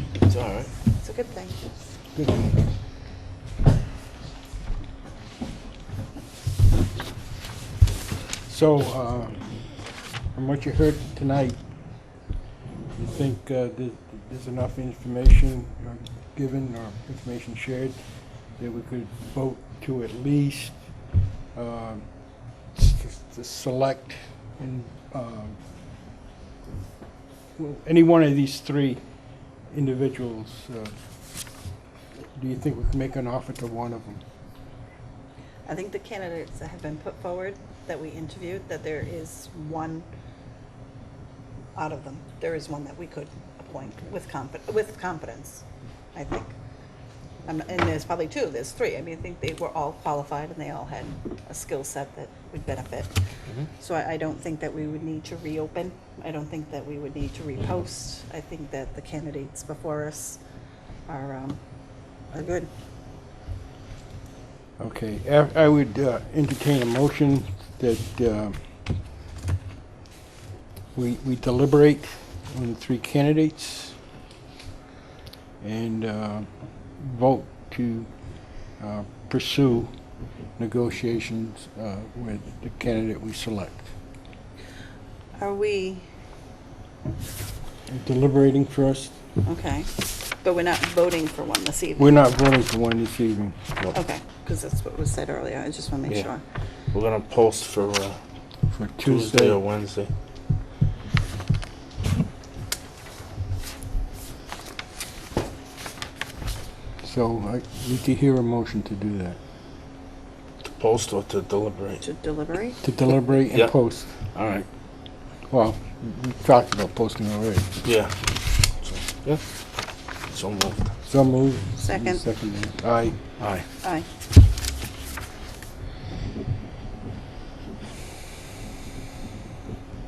It's all right. It's a good thing. Good one. So, uh, from what you heard tonight, you think uh, th- there's enough information uh, given or information shared that we could vote to at least um, s- s- to select and, um, well, any one of these three individuals? uh, Do you think we can make an offer to one of them? I think the candidates that have been put forward that we interviewed, that there is one out of them, there is one that we could appoint with comp, with competence, I think. Um, And there's probably two, there's three. I mean, I think they were all qualified and they all had a skill set that would benefit. So I, I don't think that we would need to reopen. I don't think that we would need to repost. I think that the candidates before us are, um, are good. Okay, I- I would uh, entertain a motion that uh, we we deliberate on the three candidates and uh, vote to uh, pursue negotiations uh, with the candidate we select. Are we, Deliberating first, okay, but we're not voting for one this evening? we're not voting for one this evening. Okay, because that's what was said earlier, I just want to make Yeah. sure. We're gonna post for uh, For Tuesday or Wednesday. So I need to hear a motion to do that, To post or to deliberate. To deliberate? to deliberate and Yeah. post. All right. Well, we talked about posting already. Yeah. So, yeah. So moved. So moved. Second. Seconded. Aye. All right. Aye.